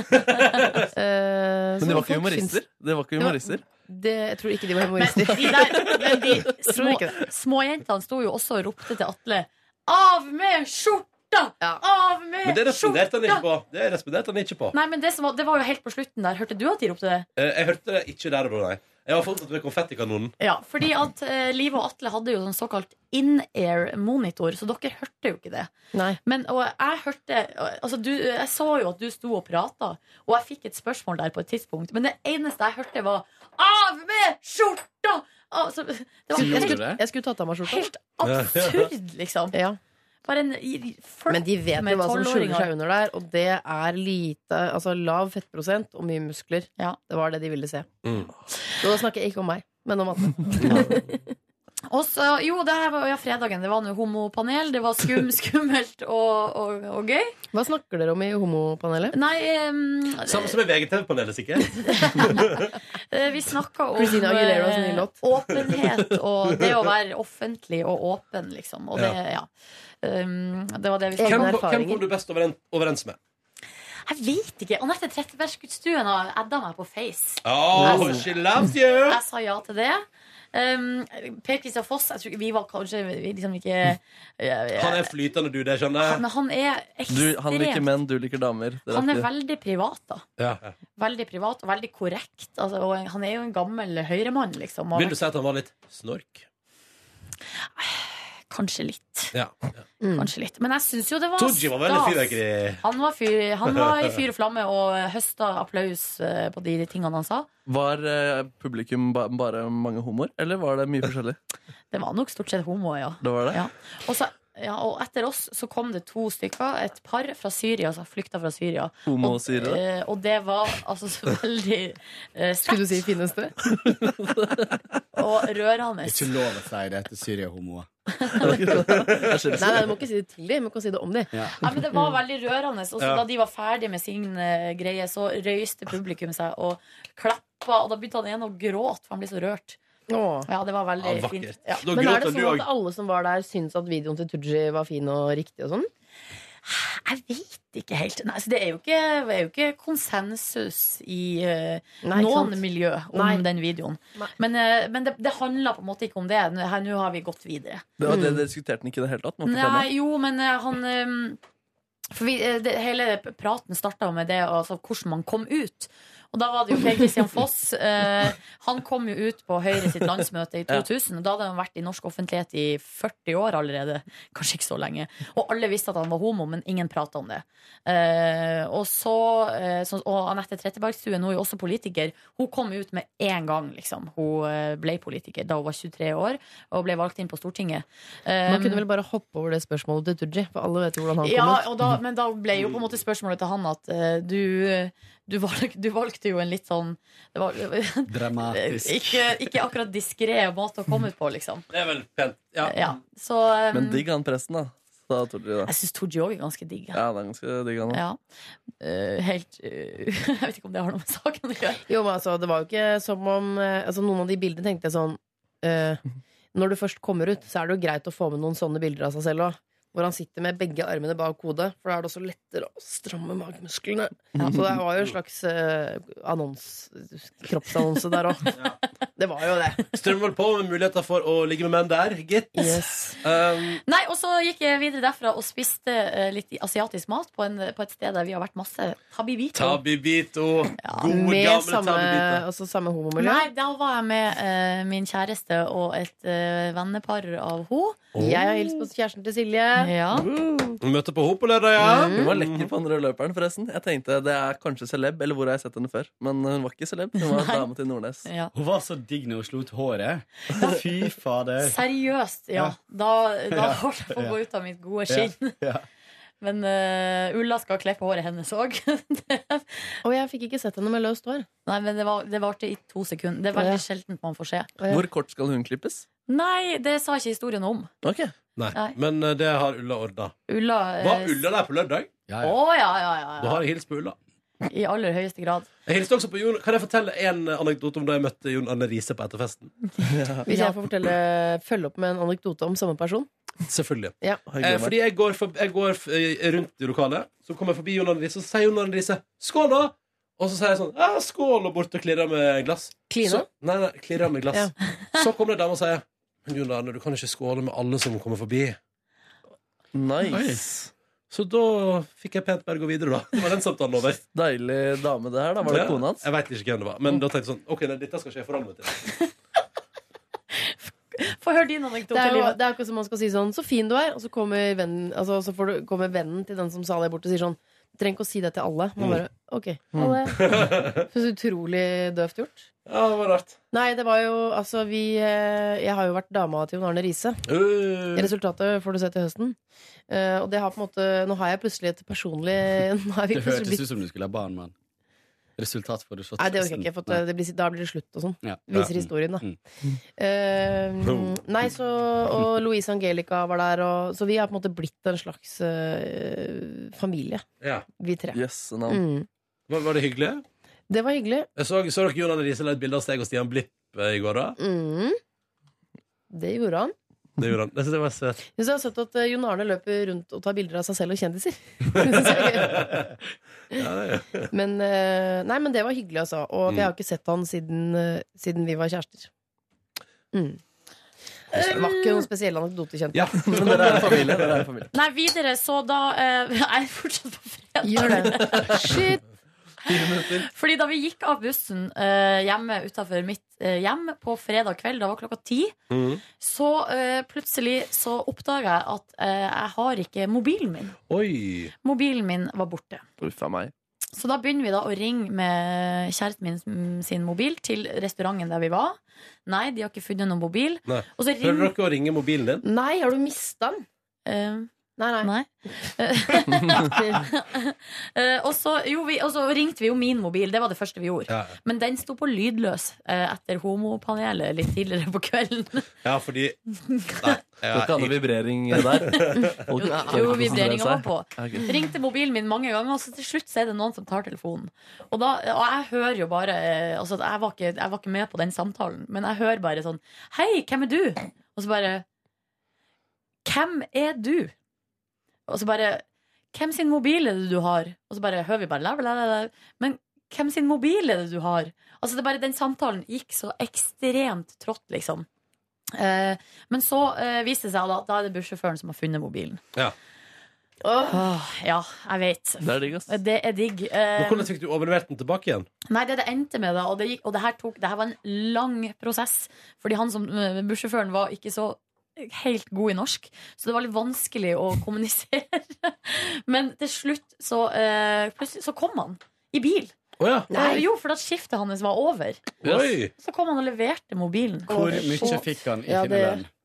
Eh, Men så de var folk ikke syns- humorister. De var ikke Det var- humorister. Det, jeg tror ikke de var humorister. De der, men de Jeg tror små, ikke småjentene sto jo også og ropte til Atle Av med skjorta! Av med Men det responderte han skjorta! ikke på. Det responderte han ikke på. Nei, men det, som var, det var jo helt på slutten der. Hørte du at de ropte det? Eh, Jeg hørte det ikke der og da, nei. Jeg var fortsatt med konfettikanonen. Ja, fordi at eh, Liv og Atle hadde jo sånn såkalt in-air-monitor, så dere hørte jo ikke det. Nei. Men og jeg hørte altså du, Jeg så jo at du sto og prata, og jeg fikk et spørsmål der på et tidspunkt. Men det eneste jeg hørte, var 'av med skjorta'! Altså, det var jeg, helt, skulle, jeg skulle tatt av meg skjorta. helt absurd, liksom. Ja. Bare en i- flørt Men de vet med jo hva som skjuler 12-åringer. seg under der, og det er lite, altså lav fettprosent og mye muskler. Ja. Det var det de ville se. Mm. Og da snakker jeg ikke om meg, men om Atle. Og så, jo, det her var ja, fredagen. Det var noe homopanel. Det var skum, skummelt og, og, og gøy. Hva snakker dere om i homopanelet? Nei, em, Samme som i VGTV-panelet, sikkert. eh, vi snakka om Christina Aguilera sin nye eh, låt. åpenhet og det å være offentlig og åpen, liksom. Og det, ja. Um, det var det vi Hvem, snakket om. hvem kom du best overens, overens med? Jeg vet ikke. Og neste Trettebergstuen har adda meg på Face. Oh, Jeg- she loves you! Jeg sa ja til det. Um, per Christian Foss jeg tror, ikke- Vi var kanskje vi liksom ikke Han er flytende du, det skjønner Men jeg. han er Du, ekstremt han liker menn, du liker damer. Det Han er riktig. veldig privat, da. Ja. Veldig privat og veldig korrekt. Altså, og han er jo en gammel høyremann, liksom. Og har Vil du si at han var litt snork? vært- Kanskje litt. Ja. Mm. Kanskje litt. Men jeg syns jo det var Tooji var veldig stas. fyrverkeri. Han var, fyr, han var i fyr og flamme og høsta applaus eh, på de tingene han sa. Var eh, publikum ba bare mange homoer, eller var det mye forskjellig? Det var nok stort sett homoer, ja. Det var det? Og, så, ja, og etter oss så kom det to stykker, et par fra Syria som flykta fra Syria. Homo og, sier det. eh, og det var altså så veldig eh, sterkt. Skulle du si fineste? og rørende. Ikke lov å si det til syriahomoer. Nei, nei, du må ikke si det til dem, men du kan si det om dem. Ja. Ja, men det var veldig rørende. Og så Ja. da de var ferdig med sin eh, greie, så røyste publikum seg og klappa. Og da begynte han ene å gråte, for han ble så rørt. Ja, det var veldig Ja, vakkert. fint. Ja. Men er det sånn at alle som var der, syns at videoen til Tooji var fin og riktig og sånn? Jeg vet ikke helt. Nei, så det er jo ikke, det er jo ikke konsensus i eh, Nei, ikke noen sant. miljø om Nei. den videoen. Men, eh, men det, det handla på en måte ikke om det. Nå her- nå har vi gått videre. Det var det Dere diskuterte den ikke i det hele tatt? må jeg fortelle. Nei, jo, men eh, han ehm, For vi, eh, det, hele praten starta med det altså, hvordan man kom ut. Og da var det jo Per Christian Foss. eh, han kom jo ut på Høyre sitt landsmøte i Ja. 2000. Og da hadde han vært i norsk offentlighet i 40 år allerede. Kanskje ikke så lenge. Og alle visste at han var homo, men ingen prata om det. Eh, og så, eh, så Og Anette Trettebergstuen, hun er jo også politiker, hun kom ut med én gang, liksom. Hun eh, ble politiker da hun var 23 år, og ble valgt inn på Stortinget. Man Eh, kunne vel bare hoppe over det spørsmålet til Tooji, for alle vet jo hvordan han ja, kom og da, men da ble jo på en måte spørsmålet til han at eh, du, du, valg, du valgte jo en litt sånn det var, Eh, Dramatisk. ikke, ikke akkurat diskré måte å komme ut på, liksom. Det er vel pent. Ja. Ja, så eh, Men digg han presten, da. Sa Tordi, da. Jeg syns Tooji òg er ganske digg. Ja, det er ganske digg han da. Ja. Eh, helt eh, Jeg vet ikke om det har noe med saken å gjøre. Jo, men altså, det var jo ikke som om eh, altså, Noen av de bildene tenkte jeg sånn eh, Når du først kommer ut, så er det jo greit å få med noen sånne bilder av seg selv òg. Hvor han sitter med begge armene bak hodet, for da er det også lettere å stramme magemusklene. Ja. Så det var jo en slags eh, annonse, kroppsannonse der òg. Det var jo det. Strømmer vel på med muligheter for å ligge med menn der, gitt. Um, Nei, og så gikk jeg videre derfra og spiste eh, litt asiatisk mat på, en, på et sted der vi har vært masse. Tabibito. Tabibito. Gode, gamle Med samme, Tabibito. altså, samme homomiljø. Nei, da var jeg med eh, min kjæreste og et eh, vennepar av henne. Jeg har hilst på kjæresten til Silje. Oh. Ja. Møte på henne på lørdag, ja. Hun var lekker på den røde løperen, forresten. Jeg tenkte det er kanskje celeb, eller hvor har jeg sett henne før? Men hun var ikke celeb. Hun var dame til Nordnes. Ja. Hun var så digg når hun slo ut håret. Fy fader. Seriøst, Ja. ja. Da, da Ja. holdt jeg på å Ja. gå ut av mitt gode skinn. Ja. Men eh, Ulla skal klippe håret hennes òg. Og jeg fikk ikke sett henne med løst hår. Nei, men det, var, det varte i to sekunder. Det er Ja. veldig sjeldent man får se. Hvor kort skal hun klippes? Nei, det sa ikke historien om. Ok. Nei. Nei. Men eh, det har Ulla ordna. Ulla eh, Var Ulla der på lørdag? Å, ja, ja, ja, Da har jeg hilst på Ulla. ja. I aller høyeste grad. Jeg hilste også på Jon. Kan jeg fortelle en anekdote om da jeg møtte Jon Arne Riise på etterfesten? Hvis jeg får fortelle, følge opp med en anekdote om samme person. Selvfølgelig. Ja. Eh, fordi jeg går, for, jeg går eh, rundt i lokalet, så kommer jeg forbi Jon Arne Riise, og så sier Jon Arne Riise 'skål', da! Og så sier jeg sånn «Ja, 'skål', og bort og klirrer med glass. Klina? Så, nei, nei, klirrer med glass. så kommer det en dame og sier 'Men Jon Arne, du kan ikke skåle med alle som kommer forbi'. Nice. Så da fikk jeg pent bare gå videre, da. Det var den samtalen over. Deilig dame det her, da. Var det Ja, kona hans? Jeg veit ikke hvem det var. Men da tenkte jeg sånn OK, nei, dette skal ikke jeg forholde meg til. Få høre din anekdote. Det er jo Liv. det er akkurat som man skal si sånn 'så fin du er', og så kommer vennen, altså, så får du, kommer vennen til den som sa deg bort og sier sånn 'du trenger ikke å si det til alle'. Man bare OK. Alle. Så utrolig døvt gjort. Ja, det var rart. Nei, det var jo altså vi eh, Jeg har jo vært dama til Jon Arne Riise. Mm. Resultatet får du se til høsten. Eh, og det har på en måte Nå har jeg plutselig et personlig Nå har vi Det hørtes plutselig ut blitt som du skulle ha barn med han. Resultat får du se Nei, det orker jeg ikke. For at det blir, da blir det slutt og sånn. Ja. Viser Ja. historien, da. Mm. Eh, nei, så Og Louise Angelica var der, og Så vi har på en måte blitt en slags eh, familie, Ja. vi tre. Jøsse Mm. Var, Eh, var det hyggelig? Det var hyggelig. Jeg så, så dere Jon Arne Riise la ut bilde av seg og Stian Blipp eh, i går, da? Mm. Det gjorde han. Det gjorde han. Jeg synes det var søtt. Jeg synes det er søtt at eh, Jon Arne løper rundt og tar bilder av seg selv og kjendiser. Ja, det er. Men, eh, nei, men det var hyggelig, altså. Og Mm. vi har ikke sett han siden, eh, siden vi var kjærester. Mm. Det var ikke noen spesiell anekdote, kjente Ja, men dere Mm. er en familie. Dere er en familie. Nei, videre, så da eh, Jeg er fortsatt på fredag. Shit. Fordi da vi gikk av bussen eh, hjemme utafor mitt eh, hjem på fredag kveld, da var klokka ti, så eh, plutselig så oppdaga jeg at eh, jeg har ikke mobilen min. Oi. Mobilen min var borte. Uff a meg. Så da begynner vi da å ringe med kjæresten min sin mobil til restauranten der vi var. Nei, de har ikke funnet noen mobil. Nei. Og så Prøvde ring- dere å ringe mobilen din? Nei, har du mista den? nei, nei. Eh, og, så, jo, vi, og så ringte vi jo min mobil, det var det første vi gjorde. Ja. Men den sto på lydløs eh, etter homopanelet litt tidligere på kvelden. Ja, fordi Nei. Det var ikke annet vibrering der. Folk kan ikke sånn Jo, konsentrere vibreringa var seg. på. Ja, ok. Ringte mobilen min mange ganger, og så til slutt så er det noen som tar telefonen. Og, da, og jeg hører jo bare eh, altså, at jeg, var ikke, jeg var ikke med på den samtalen, men jeg hører bare sånn Hei, hvem er du? Og så bare Hvem er du? Og så bare Hvem sin mobil er det du har? Og så bare hører vi bare la, la, la, la. Men hvem sin mobil er det du har? Altså det er bare Den samtalen gikk så ekstremt trått, liksom. Eh, men så eh, viste det seg da at da er det bussjåføren som har funnet mobilen. Ja. Åh, ja, jeg vet. Det er digg, ass. Det er digg. Eh, Men hvordan fikk du overlevert den tilbake igjen? Nei, det det endte med, da, og, det gikk, og det, her tok, det her var en lang prosess. Fordi han som eh, bussjåføren var ikke så helt god i norsk, så det var litt vanskelig å kommunisere. Men til slutt så, eh, plutselig, så kom han i bil. Å ja. Eh, Jo, for at skiftet hans var over. Oi. Så kom han og leverte mobilen. Hvor Og- mye fikk han i Ja, det- finnerlønn?